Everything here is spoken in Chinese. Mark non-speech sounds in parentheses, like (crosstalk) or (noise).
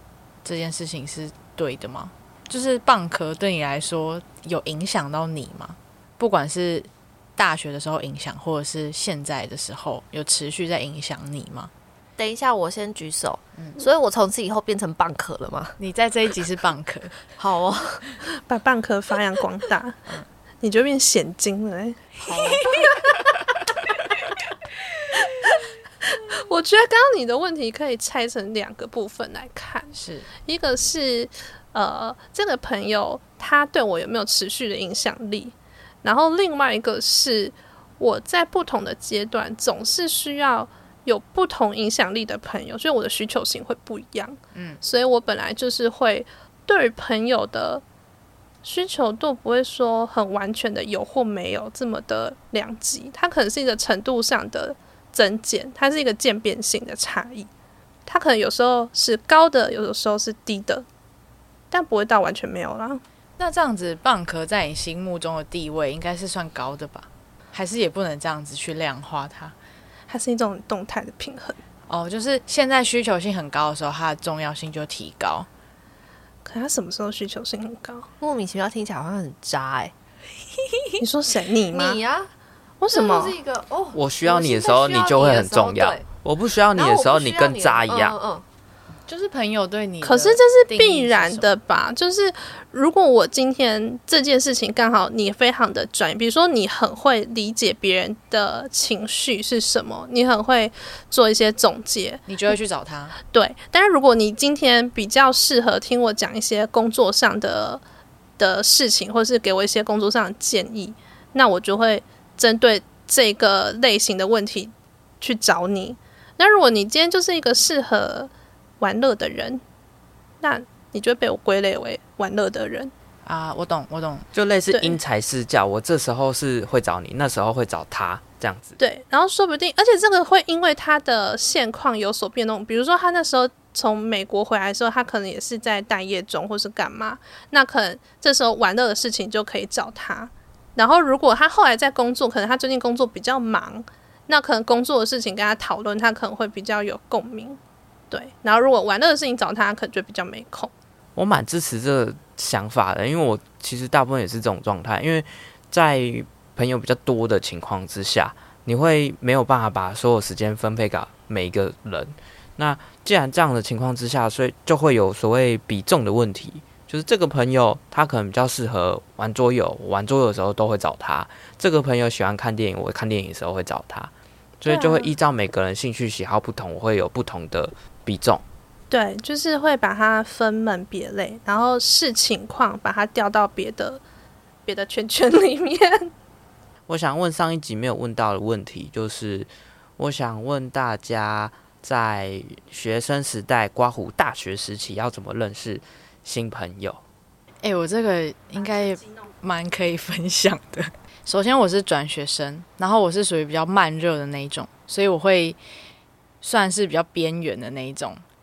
这件事情是对的吗？就是蚌壳对你来说有影响到你吗？不管是大学的时候影响，或者是现在的时候有持续在影响你吗？ (laughs) 等一下，我先举手。所以我从此以后变成蚌壳了吗？你在这一集是蚌壳，好哦，把蚌壳发扬光大，你就变显精了、欸。 (laughs) 我觉得刚刚你的问题可以拆成两个部分来看，是一个是呃，这个朋友他对我有没有持续的影响力，然后另外一个是我在不同的阶段总是需要有不同影响力的朋友，所以我的需求型会不一样。嗯，所以我本来就是会对于朋友的需求度不会说很完全的有或没有这么的两极，它可能是一个程度上的增减，它是一个渐变性的差异。它可能有时候是高的，有的时候是低的，但不会到完全没有啦。那这样子，蚌壳在你心目中的地位应该是算高的吧？还是也不能这样子去量化它？它是一种动态的平衡，哦，就是现在需求性很高的时候，它的重要性就提高。可它什么时候需求性很高？莫名其妙听起来好像很渣哎、你说谁？你吗？你呀、为什么这就？是一个哦，我需要你的时候，我现在需你要就会很的时候重要对。我不需要你然后的我时候，不需你要跟你的渣一样。嗯嗯就是朋友对你，可是这是必然。的吧？就是如果我今天这件事情刚好你非常的专业，比如说你很会理解别人的情绪是什么，你很会做一些总结，你就会去找他。对，但是如果你今天比较适合听我讲一些工作上的的事情，或是给我一些工作上的建议，那我就会针对这个类型的问题去找你。那如果你今天就是一个适合玩乐的人，那你就会被我归类为玩乐的人。啊，我懂，我懂。就类似对因材施教，我这时候是会找你，那时候会找他这样子。对，然后说不定，而且这个会因为他的现况有所变动。比如说，他那时候从美国回来的时候，他可能也是在待业中或是干嘛，那可能这时候玩乐的事情就可以找他。然后，如果他后来在工作，可能他最近工作比较忙，那可能工作的事情跟他讨论，他可能会比较有共鸣。对，然后如果玩乐的事情找他，可能就比较没空。我蛮支持这个想法的，因为我其实大部分也是这种状态，因为在朋友比较多的情况之下，你会没有办法把所有时间分配给每一个人。那既然这样的情况之下，所以就会有所谓比重的问题，就是这个朋友他可能比较适合玩桌游，我玩桌游的时候都会找他；这个朋友喜欢看电影，我看电影的时候会找他，所以就会对啊依照每个人兴趣喜好不同，我会有不同的比重。对，就是会把它分门别类，然后视情况把它调到别的别的圈圈里面。我想问上一集没有问到的问题，就是我想问大家，在学生时代、刮胡大学时期要怎么认识新朋友？哎、我这个应该也蛮可以分享的。首先，我是转学生，然后我是属于比较慢热的那一种，所以我会算是比较边缘的那一种。